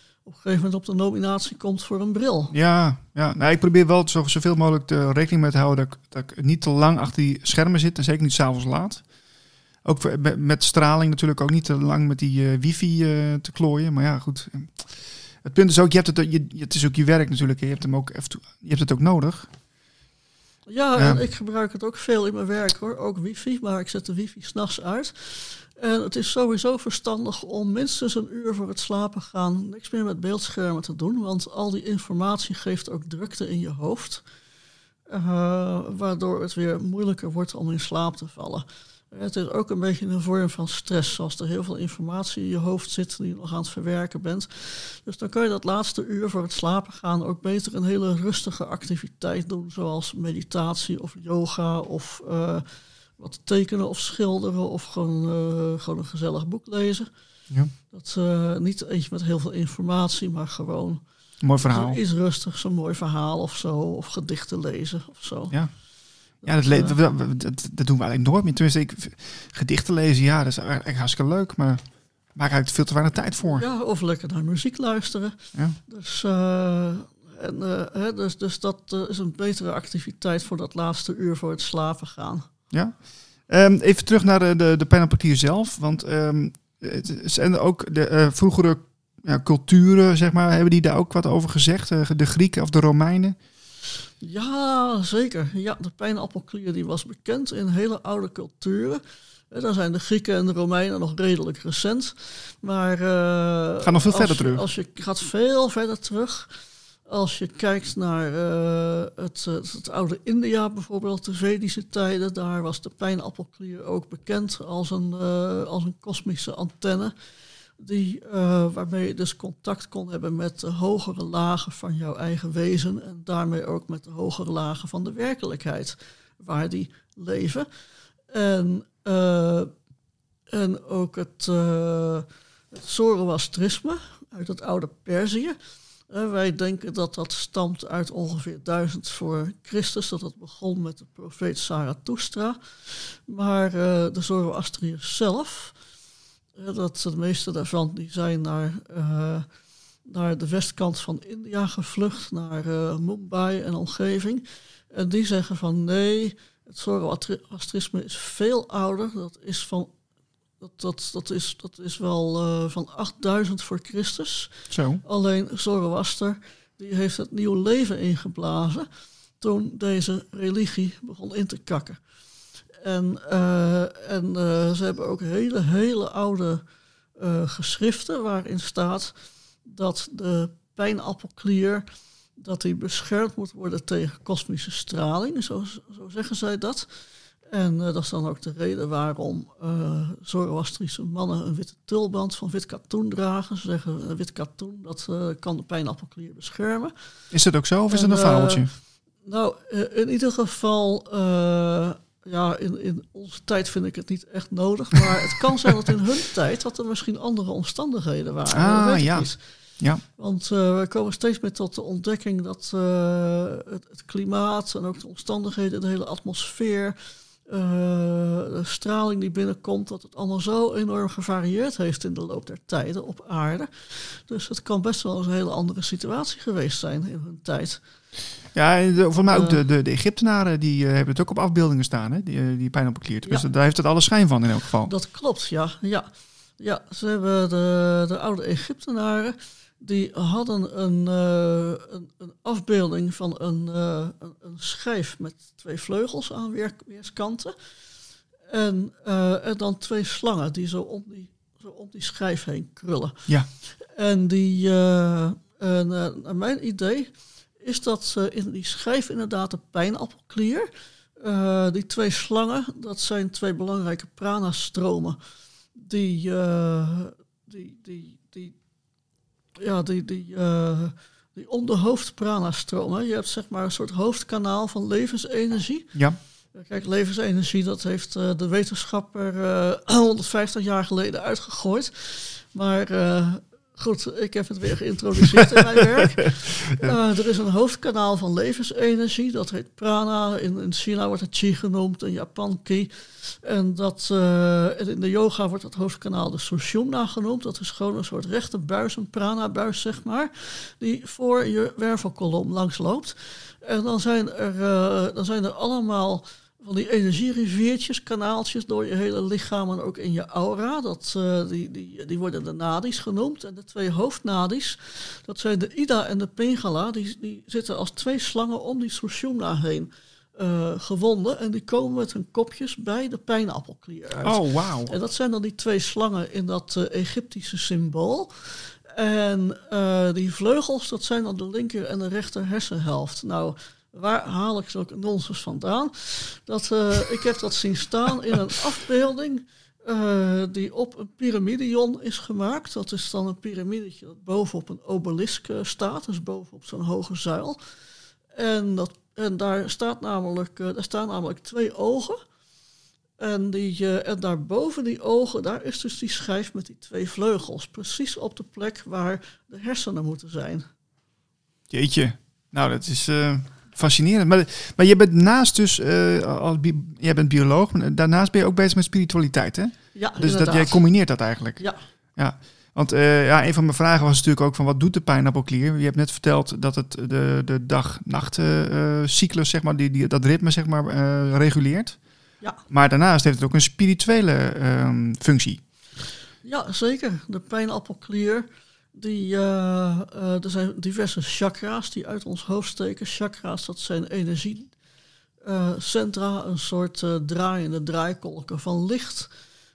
op een gegeven moment op de nominatie komt voor een bril. Ja, ja. Nou, ik probeer wel zo, zoveel mogelijk te rekening mee te houden dat ik, dat niet te lang achter die schermen zit en zeker niet s'avonds laat. Ook met, met straling natuurlijk ook niet te lang met die wifi te klooien. Maar ja, goed het punt is ook, je hebt het, je, het is ook je werk natuurlijk. Je hebt, hem ook, je hebt het ook nodig. Ja, en ik gebruik het ook veel in mijn werk hoor. Ook wifi, maar ik zet de wifi s'nachts uit. En het is sowieso verstandig om minstens een uur voor het slapen gaan niks meer met beeldschermen te doen. Want al die informatie geeft ook drukte in je hoofd. Uh, waardoor het weer moeilijker wordt om in slaap te vallen. Het is ook een beetje een vorm van stress, als er heel veel informatie in je hoofd zit die je nog aan het verwerken bent. Dus dan kan je dat laatste uur voor het slapen gaan ook beter een hele rustige activiteit doen, zoals meditatie of yoga of uh, wat tekenen of schilderen of gewoon, uh, gewoon een gezellig boek lezen. Ja. Dat, uh, niet eentje met heel veel informatie, maar gewoon mooi verhaal. Iets rustig, zo'n mooi verhaal of zo, of gedichten lezen of zo. Ja. Ja, dat, dat, dat, dat, doen we eigenlijk nooit meer. Tenminste, ik, gedichten lezen, ja, dat is eigenlijk hartstikke leuk, maar maak eigenlijk veel te weinig tijd voor. Ja, of lekker naar muziek luisteren. Ja. Dus, uh, en, uh, hè, dus, dus dat uh, is een betere activiteit voor dat laatste uur voor het slapen gaan. Ja. Um, even terug naar de, de, de zelf. Want um, het zijn ook de vroegere ja, culturen, zeg maar, hebben die daar ook wat over gezegd? de Grieken of de Romeinen? Ja, zeker. Ja, de pijnappelklier die was bekend in hele oude culturen. Eh, daar zijn de Grieken en de Romeinen nog redelijk recent. Maar. Uh, Ga nog veel verder terug. Als je gaat veel verder terug. Als je kijkt naar uh, het, het, oude India bijvoorbeeld, de Vedische tijden, daar was de pijnappelklier ook bekend als een, uh, als een kosmische antenne die, uh, waarmee je dus contact kon hebben met de hogere lagen van jouw eigen wezen en daarmee ook met de hogere lagen van de werkelijkheid waar die leven. En, uh, en ook het, uh, Zoroastrisme uit het oude Perzië. wij denken dat dat stamt uit ongeveer 1000 voor Christus, dat dat begon met de profeet Zarathustra. Maar de Zoroastriërs zelf, dat de meeste daarvan die zijn naar, uh, naar de westkant van India gevlucht, naar uh, Mumbai en omgeving. En die zeggen van nee, het Zoroastrisme is veel ouder. Dat is van dat, dat, dat, is, dat is wel uh, van 8000 voor Christus. Zo. Alleen Zoroaster die heeft het nieuw leven ingeblazen toen deze religie begon in te kakken. En, uh, en uh, ze hebben ook hele, hele oude uh, geschriften waarin staat dat de pijnappelklier dat die beschermd moet worden tegen kosmische straling, zo, zo zeggen zij dat. En dat is dan ook de reden waarom uh, Zoroastrische mannen een witte tulband van wit katoen dragen. Ze zeggen wit katoen, dat kan de pijnappelklier beschermen. Is dat ook zo of is het een fabeltje? nou, in ieder geval ja, in, in onze tijd vind ik het niet echt nodig. Maar het kan zijn dat in hun tijd dat er misschien andere omstandigheden waren. Ah, ja. ja. Want uh, we komen steeds meer tot de ontdekking dat uh, het, het, klimaat en ook de omstandigheden, de hele atmosfeer, uh, de straling die binnenkomt, dat het allemaal zo enorm gevarieerd heeft in de loop der tijden op aarde. Dus het kan best wel eens een hele andere situatie geweest zijn in hun tijd. Ja, voor mij ook de, de, de Egyptenaren, die uh, hebben het ook op afbeeldingen staan, hè? die, uh, die pijnappelklier. Dus daar heeft het alle schijn van in elk geval. Dat klopt, ja. Ja, ja ze hebben de, de oude Egyptenaren, die hadden een, uh, een, een, afbeelding van een, een, een, schijf met twee vleugels aan weer, weerskanten. En, en dan twee slangen die zo om die, zo om die schijf heen krullen. Ja. En die, en, naar mijn idee is dat ze in die schijf inderdaad de pijnappelklier Uh, die twee slangen, dat zijn twee belangrijke prana-stromen. Die, uh, die, die, die, ja, die, die, uh, die om de hoofdprana-stromen. Je hebt zeg maar een soort hoofdkanaal van levensenergie. Ja. Kijk, levensenergie, dat heeft de wetenschapper 150 jaar geleden uitgegooid. Maar Goed, ik heb het weer geïntroduceerd in mijn werk. Uh, er is een hoofdkanaal van levensenergie, dat heet prana. In, in China wordt het chi genoemd, in Japan ki. En dat, uh, in de yoga wordt dat hoofdkanaal de sushumna genoemd. Dat is gewoon een soort rechte buis, een prana-buis zeg maar, die voor je wervelkolom langs loopt. En dan zijn er, uh, dan zijn er allemaal van die energieriviertjes, kanaaltjes door je hele lichaam en ook in je aura. Dat, uh, die, die, die worden de nadis genoemd. En de twee hoofdnadis, dat zijn de Ida en de Pingala, die, die zitten als twee slangen om die Sushumna heen. Uh, gewonden en die komen met hun kopjes bij de pijnappelklier uit. Oh, wauw. En dat zijn dan die twee slangen in dat uh, Egyptische symbool. En die vleugels, dat zijn dan de linker en de rechter hersenhelft. Nou, waar haal ik zulke nonsens vandaan? Dat, uh, ik heb dat zien staan in een afbeelding uh, die op een piramidion is gemaakt. Dat is dan een piramidetje dat bovenop een obelisk uh, staat, dus bovenop zo'n hoge zuil. En, dat, en daar, staat namelijk, daar staan namelijk twee ogen. En, die, en daarboven die ogen, daar is dus die schijf met die twee vleugels. Precies op de plek waar de hersenen moeten zijn. Jeetje, nou dat is fascinerend. Maar, maar je bent naast dus, uh, als jij bent bioloog, daarnaast ben je ook bezig met spiritualiteit, hè? Ja, Dus dat, jij combineert dat eigenlijk? Ja. ja. Want uh, ja, een van mijn vragen was natuurlijk ook van wat doet de pijnappelklier? Je hebt net verteld dat het de, de dag-nacht-cyclus, zeg maar, die, die, dat ritme zeg maar, uh, reguleert. Ja. Maar daarnaast heeft het ook een spirituele um, functie. Ja, zeker. De pijnappelklier die, uh, uh, er zijn diverse chakra's die uit ons hoofd steken. Chakra's, dat zijn energiecentra, uh, een soort draaiende draaikolken van licht.